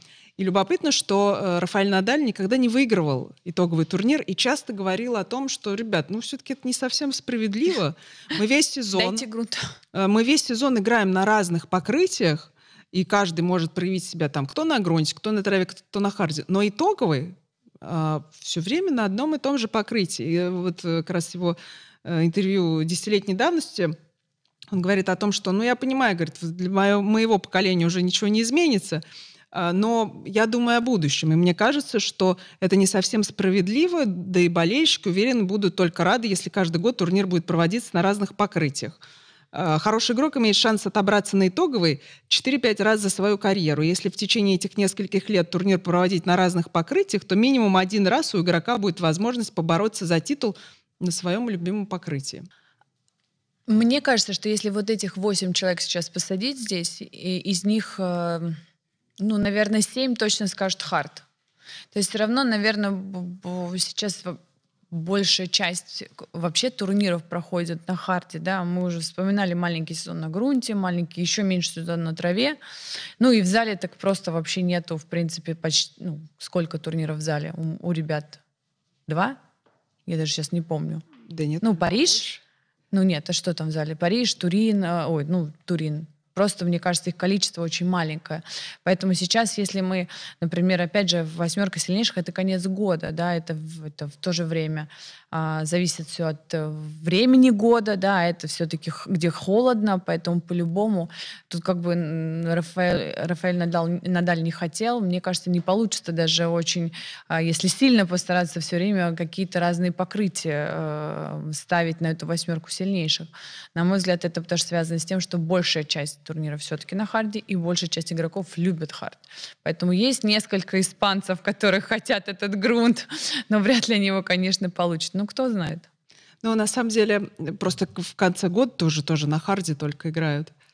И любопытно, что э, Рафаэль Надаль никогда не выигрывал итоговый турнир и часто говорил о том, что, ребят, ну все-таки это не совсем справедливо. Мы весь сезон... Э, мы весь сезон играем на разных покрытиях, и каждый может проявить себя там, кто на грунте, кто на траве, кто на харде. Но итоговый э, все время на одном и том же покрытии. И вот э, как раз его э, интервью десятилетней давности он говорит о том, что, ну, я понимаю, говорит, для моего, моего поколения уже ничего не изменится, а, но я думаю о будущем. И мне кажется, что это не совсем справедливо, да и болельщики, уверены, будут только рады, если каждый год турнир будет проводиться на разных покрытиях. А, хороший игрок имеет шанс отобраться на итоговый 4-5 раз за свою карьеру. Если в течение этих нескольких лет турнир проводить на разных покрытиях, то минимум один раз у игрока будет возможность побороться за титул на своем любимом покрытии. Мне кажется, что если вот этих восемь человек сейчас посадить здесь, и из них, э, ну, наверное, семь точно скажут хард. То есть все равно, наверное, сейчас большая часть вообще турниров проходит на харте, да, мы уже вспоминали маленький сезон на грунте, маленький, еще меньше сезон на траве, ну и в зале так просто вообще нету, в принципе, почти, ну, сколько турниров в зале у, у ребят? Два? Я даже сейчас не помню. Да нет. Ну, Париж, ну нет, а что там в зале? Париж, Турин, э, ой, ну, Турин, Просто, мне кажется, их количество очень маленькое. Поэтому сейчас, если мы, например, опять же, восьмерка сильнейших, это конец года, да, это, это в то же время а, зависит все от э, времени года, да, это все-таки где холодно, поэтому по-любому тут как бы Рафаэль, Рафаэль Надаль, Надаль не хотел, мне кажется, не получится даже очень, а, если сильно постараться все время какие-то разные покрытия э, ставить на эту восьмерку сильнейших. На мой взгляд, это тоже связано с тем, что большая часть турнира все-таки на харде, и большая часть игроков любит хард. Поэтому есть несколько испанцев, которые хотят этот грунт, но вряд ли они его, конечно, получат. Ну, кто знает. Ну, на самом деле, просто в конце года тоже, тоже на харде только играют.